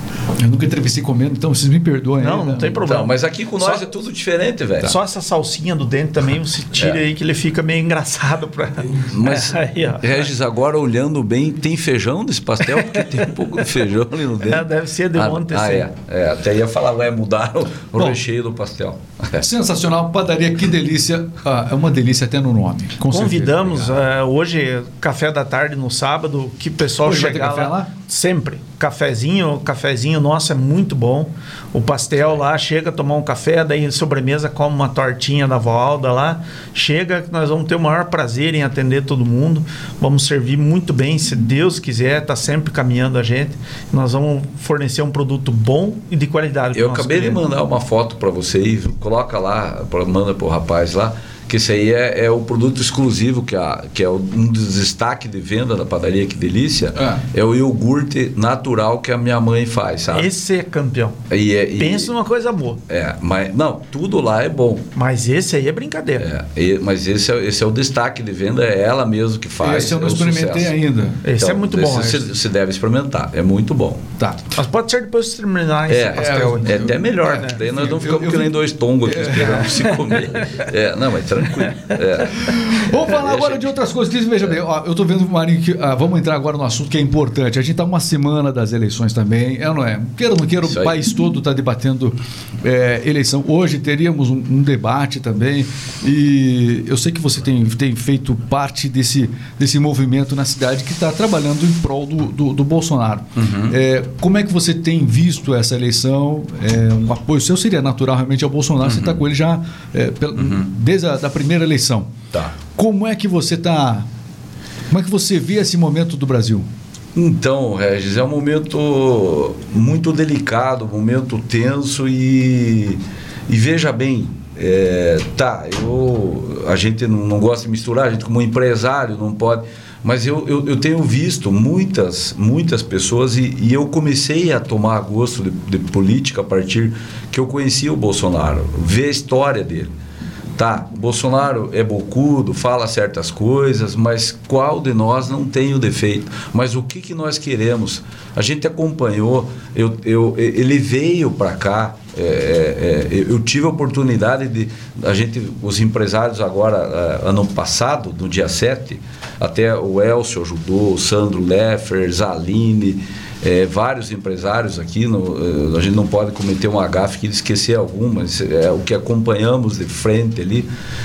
Eu nunca entrevistei comendo, então vocês me perdoem. Não, aí, não né? tem problema. Então, mas aqui com nós Só- é tudo diferente, velho. Só essa salsinha do dente também você tira É. aí que ele fica meio engraçado pra. Mas, aí, ó. Regis, agora olhando bem, tem feijão nesse pastel? Porque tem um pouco de feijão ali no dentro. É, deve ser de ah, ontem, Ah, sim. é, é. Até ia falar, vai mudar o, o Bom. recheio do pastel. É. Sensacional, padaria, que delícia. Ah, é uma delícia até no nome. com Convidamos certeza. eh, hoje, café da tarde no sábado, que o pessoal Hoje chegar café lá? Sempre. Cafezinho, cafezinho nosso é muito bom. O pastel lá, chega tomar um café, daí sobremesa come uma tortinha da Valda lá. Chega que nós vamos ter o maior prazer em atender todo mundo. Vamos servir muito bem, se Deus quiser, tá sempre caminhando a gente. Nós vamos fornecer um produto bom e de qualidade. Eu acabei de cliente. mandar uma foto para vocês, coloca lá, manda pro rapaz lá, que esse aí é, é o produto exclusivo, que, a, que é um dos destaques de venda da padaria Que Delícia, é, o iogurte natural que a minha mãe faz, sabe? Esse é campeão. E, é- e- Pensa numa coisa boa. É, mas não, tudo lá é bom. Mas esse aí é brincadeira. É, e- mas esse é, esse é o destaque de venda, é ela mesmo que faz. Esse eu não é experimentei sucesso. ainda. Esse é muito bom. esse. Você, deve experimentar, é muito bom. Tá. Mas pode ser depois de terminar esse É, pastel. é, aí. até melhor, É, daí nós não ficamos eu que nem dois tongos aqui esperando se comer. É, não, mas tranquilo. É. Vamos falar agora gente. de outras coisas. Que, veja bem, ó, eu tô vendo, Marinho, que ah, vamos entrar agora no assunto que é importante. A gente tá uma semana das eleições também, é não é? Queira ou não queira, o aí. país todo está debatendo é, eleição. Hoje teríamos um, um debate também. E eu sei que você tem, tem feito parte desse, desse movimento na cidade que está trabalhando em prol do, do, do Bolsonaro. Uhum. É, como é que você tem visto essa eleição? É, um apoio seu seria natural realmente ao Bolsonaro, você Uhum. está com ele já é, pela- desde a da primeira eleição. Tá. Como é que você está. Como é que você vê esse momento do Brasil? Então, Regis, é um momento muito delicado, um momento tenso e, e veja bem, é, tá, eu, a gente não, não gosta de misturar, a gente como empresário não pode, mas eu, eu, eu tenho visto muitas, muitas pessoas e, e eu comecei a tomar gosto de, de política a partir que eu conheci o Bolsonaro, ver a história dele. Tá, Bolsonaro é bocudo, fala certas coisas, mas qual de nós não tem o defeito? Mas o que, que nós queremos? A gente acompanhou, eu, eu, ele veio para cá, é, é, é, eu tive a oportunidade de. A gente, os empresários agora, é, ano passado, no dia 7, até o Elcio ajudou, o Sandro Leffer, Zaline. É, vários empresários aqui, no, eh, a gente não pode cometer um agafe que esquecer algumas, é o que acompanhamos de frente ali.